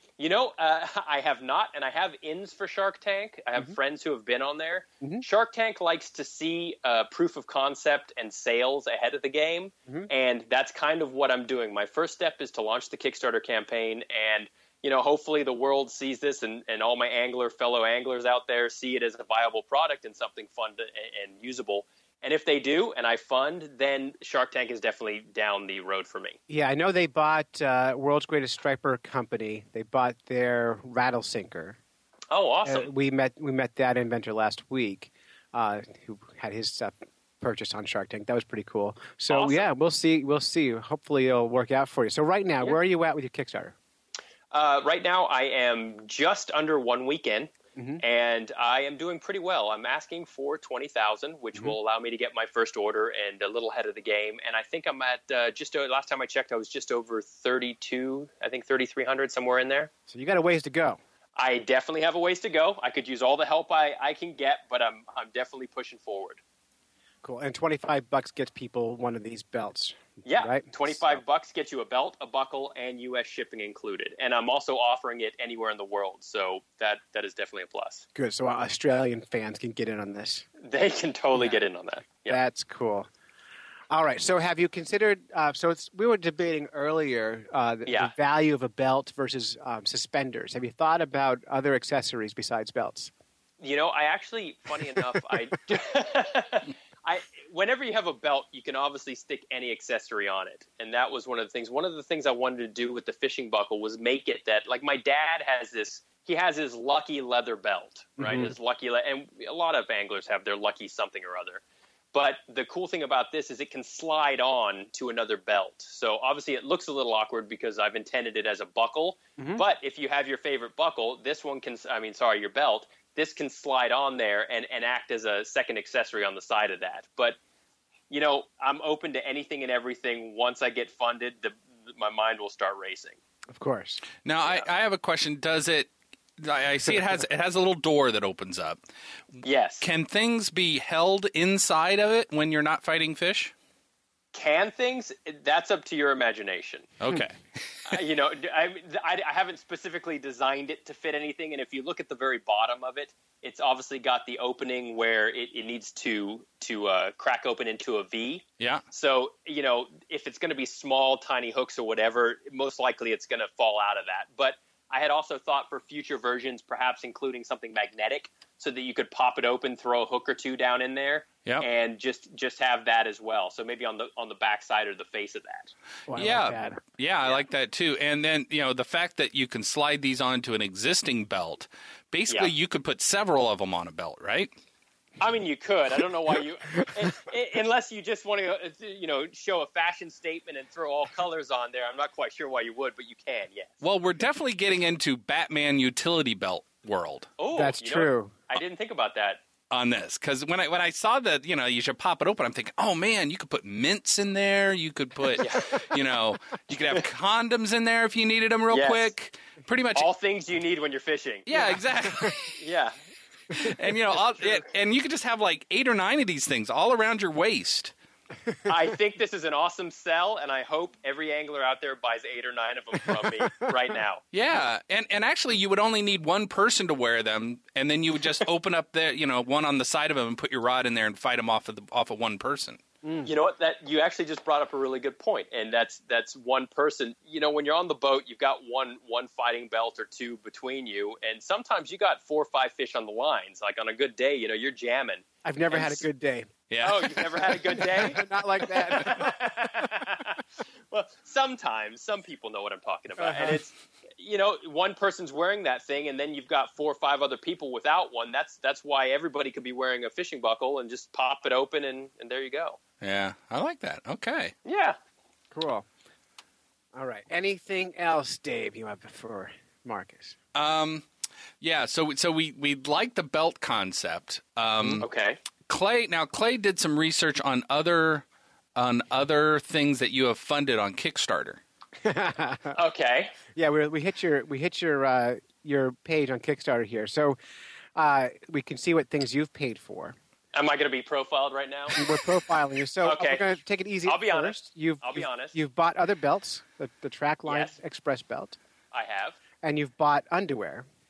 You know, uh, I have not, and I have ins for Shark Tank. I have friends who have been on there. Mhm. Shark Tank likes to see uh, proof of concept and sales ahead of the game, Mhm. and that's kind of what I'm doing. My first step is to launch the Kickstarter campaign, and you know, hopefully the world sees this, and, and all my angler fellow anglers out there see it as a viable product and something fun to, and, and usable. And if they do, and I fund, then Shark Tank is definitely down the road for me. Yeah, I know they bought uh, World's Greatest Striper Company. They bought their rattle sinker. Oh, Uh, awesome! we met we met that inventor last week, uh, who had his stuff purchased on Shark Tank. That was pretty cool. So Awesome. yeah, we'll see. We'll see. Hopefully it'll work out for you. So right now, Yeah. where are you at with your Kickstarter? Uh, right now, I am just under one weekend, Mhm. and I am doing pretty well. I'm asking for twenty thousand, which Mhm. will allow me to get my first order and a little ahead of the game. And I think I'm at uh, just uh, last time I checked, I was just over thirty-two. I think thirty-three hundred somewhere in there. So you got a ways to go. I definitely have a ways to go. I could use all the help I, I can get, but I'm I'm definitely pushing forward. Cool. And twenty five bucks gets people one of these belts. Yeah, Right, twenty-five so- bucks gets you a belt, a buckle, and U.S. shipping included. And I'm also offering it anywhere in the world, so that that is definitely a plus. Good. So Australian fans can get in on this. They can totally get in on that. Yeah. That's cool. All right. So have you considered? Uh, so it's, we were debating earlier uh, the, Yeah. the value of a belt versus um, suspenders. Have you thought about other accessories besides belts? You know, I actually, funny enough, I, I, whenever you have a belt, you can obviously stick any accessory on it, and that was one of the things. One of the things I wanted to do with the fishing buckle was make it that, like, my dad has this. He has his lucky leather belt, right? Mm-hmm. Mhm. His lucky, le- and a lot of anglers have their lucky something or other. But the cool thing about this is it can slide on to another belt. So obviously it looks a little awkward because I've intended it as a buckle. Mhm. But if you have your favorite buckle, this one can, I mean, sorry, your belt, this can slide on there and, and act as a second accessory on the side of that. But you know, I'm open to anything and everything. Once I get funded, the, my mind will start racing. Of course. Now, I, I have a question. Does it? I, I see it has it has a little door that opens up. Yes. Can things be held inside of it when you're not fighting fish? Can things? That's up to your imagination. Hmm. Okay. Uh, you know, I, I, I haven't specifically designed it to fit anything. And if you look at the very bottom of it, it's obviously got the opening where it, it needs to to uh, crack open into a V. Yeah. So you know, if it's going to be small, tiny hooks or whatever, most likely it's going to fall out of that. But I had also thought for future versions, perhaps including something magnetic, so that you could pop it open, throw a hook or two down in there, Yeah. and just just have that as well. So maybe on the on the back side or the face of that. Well, I like yeah. that. Yeah, I like that too. And then, you know, the fact that you can slide these onto an existing belt, basically, Yeah. you could put several of them on a belt, right? I mean, you could. I don't know why you, un- un- unless you just want to, uh, you know, show a fashion statement and throw all colors on there. I'm not quite sure why you would, but you can. Yes. Well, we're definitely getting into Batman utility belt world Oh, That's you know, true. I didn't think about that. on this because when I when I saw that, you know, you should pop it open. I'm thinking, oh man, you could put mints in there. You could put, you know, you could have condoms in there if you needed them real Yes. quick. Pretty much. All things you need when you're fishing. yeah, exactly. Yeah. and you know, all, and you could just have like eight or nine of these things all around your waist. I think this is an awesome sell, and I hope every angler out there buys eight or nine of them from me right now. Yeah, and and actually, you would only need one person to wear them, and then you would just open up the you know one on the side of them and put your rod in there and fight them off of the, off of one person. You know what? That you actually just brought up a really good point, and that's that's one person. You know, when you're on the boat, you've got one one fighting belt or two between you, and sometimes you got four or five fish on the lines. Like on a good day, you know, you're jamming. I've never And had a s- good day. Yeah. Oh, you've never had a good day? Not like that. well, sometimes some people know what I'm talking about, and it's you know one person's wearing that thing, and then you've got four or five other people without one. That's that's why everybody could be wearing a fishing buckle and just pop it open, and and there you go. yeah, I like that. Okay. Yeah. cool. All right. Anything else, Dave? You have for Marcus? Um, yeah. So so we we like the belt concept. Um, Okay. Clay. Now Clay did some research on other on other things that you have funded on Kickstarter. Okay. Yeah, we we hit your we hit your uh, your page on Kickstarter here, so uh, we can see what things you've paid for. Am I going to be profiled right now? We're profiling you, so uh, Okay. we're going to take it easy. I'll be first. honest. You've, I'll be you've- honest. You've bought other belts, the, the Trackline Yes. Express belt, I have. and you've bought underwear.